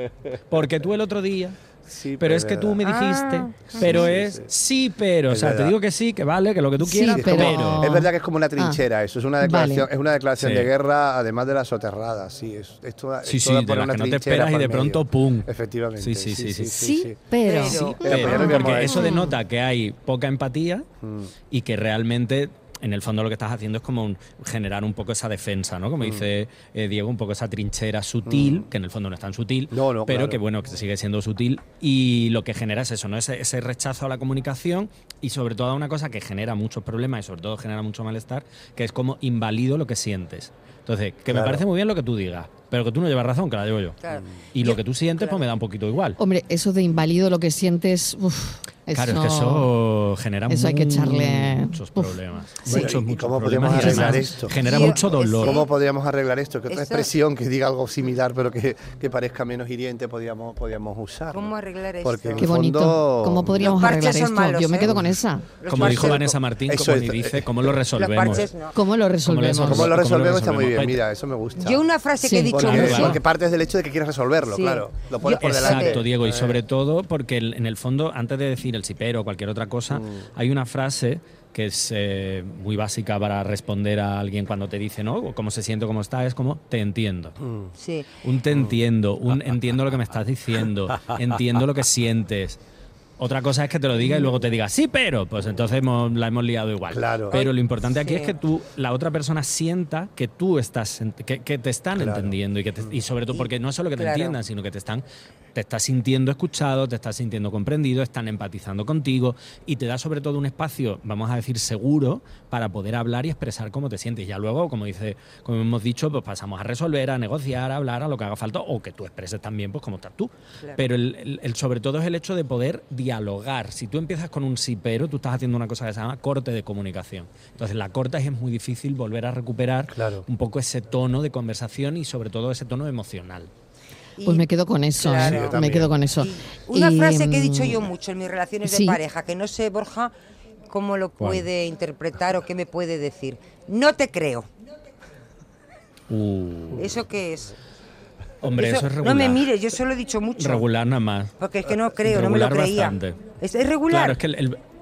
Porque tú el otro día... Sí, Pero es que tú me dijiste, Ah, pero sí, es sí. sí, pero. O Es sea, verdad. te digo que sí, que vale, que lo que tú Sí, quieras, Es, pero. como- pero- Ah. es verdad que es como una trinchera, eso es una declaración, Vale. es una declaración Sí. de guerra, además de la soterrada, sí, es, es toda, es Sí, sí, toda de poner las una que no te trinchera esperas y por de medio. pronto, ¡pum! Efectivamente. Sí, sí, sí, sí. sí, pero. Pero- Pero, Pero, pero, porque eso pero- denota que hay poca empatía Mm. y que realmente. En el fondo lo que estás haciendo es como un- generar un poco esa defensa, ¿no? Mm. Como dice eh, Diego, un poco esa trinchera sutil, que en el fondo no es tan sutil, No, no, pero claro. que bueno, que sigue siendo sutil y lo que genera es eso, ¿no? Ese, ese rechazo a la comunicación y sobre todo a una cosa que genera muchos problemas y sobre todo genera mucho malestar, que es como invalido lo que sientes. Entonces, que Claro. me parece muy bien lo que tú digas, pero que tú no llevas razón, que la llevo yo. Claro. Y lo que tú sientes, pues me da un poquito igual. Hombre, eso de inválido lo que sientes. uf, Eso, claro, es que eso genera eso hay que echarle- muchos Uf. problemas. Sí. Muchos, ¿Y muchos cómo problemas. podríamos Y además arreglar esto? Genera Sí, mucho sí. dolor. ¿Cómo ¿Cómo podríamos arreglar esto? ¿Qué otra Esto- expresión que diga algo similar pero que, que parezca menos hiriente podríamos, podríamos usar? ¿Cómo arreglar esto? Porque en Qué el bonito. fondo- ¿Cómo podríamos Los parches arreglar son esto? malos, Yo me ¿eh? quedo con esa. Los Como dijo parches- Vanessa Martín, Eso como es- eh, ni dice, ¿cómo lo Los resolvemos? parches no. ¿Cómo lo resolvemos? resolvemos? ¿Cómo lo ¿Cómo lo resolvemos? Está muy bien, resolvemos? mira, eso me gusta. Yo una frase que he Sí, dicho porque, mucho. Claro. porque parte es del hecho de que quieres resolverlo, Sí. claro. Lo pones Yo- por delante. Exacto, Diego, y sobre todo porque el- en el fondo, antes de decir el sipero o cualquier otra cosa, Mm. hay una frase que es eh, muy básica para responder a alguien cuando te dice, ¿no? O ¿Cómo se siente, cómo está? Es como, te entiendo. Mm. Sí. Un te entiendo, un entiendo lo que me estás diciendo, entiendo lo que sientes. Otra cosa es que te lo diga y luego te diga, sí, pero, pues entonces hemos- la hemos liado igual. Claro. Pero lo importante aquí Sí. es que tú, la otra persona sienta que tú estás, ent- que, que te están Claro. entendiendo y, que te- y sobre todo Y- porque no es solo que te claro. entiendan, sino que te están, te estás sintiendo escuchado, te estás sintiendo comprendido, están empatizando contigo y te da sobre todo un espacio, vamos a decir, seguro para poder hablar y expresar cómo te sientes. Ya luego, como dice, como hemos dicho, pues pasamos a resolver, a negociar, a hablar, a lo que haga falta o que tú expreses también, pues cómo estás tú. Claro. Pero el, el- el- sobre todo es el hecho de poder dialogar. Si tú empiezas con un sí pero, tú estás haciendo una cosa que se llama corte de comunicación. Entonces la cortas y es muy difícil volver a recuperar Claro. un poco ese tono de conversación y sobre todo ese tono emocional. Pues Y- me quedo con eso, Claro. ¿eh? Sí, yo me también. quedo con eso. Y Una Y, frase que he mm, dicho yo mucho en mis relaciones sí. de pareja, que no sé, Borja, cómo lo ¿Cuál? puede interpretar o qué me puede decir. No te creo. Uh, ¿Eso qué es? hombre, eso, es regular. No me mires, yo se lo he dicho mucho. Regular nada más. Porque es que no creo, no me lo Regular creía. bastante. Es, es regular. Claro, es que el, el-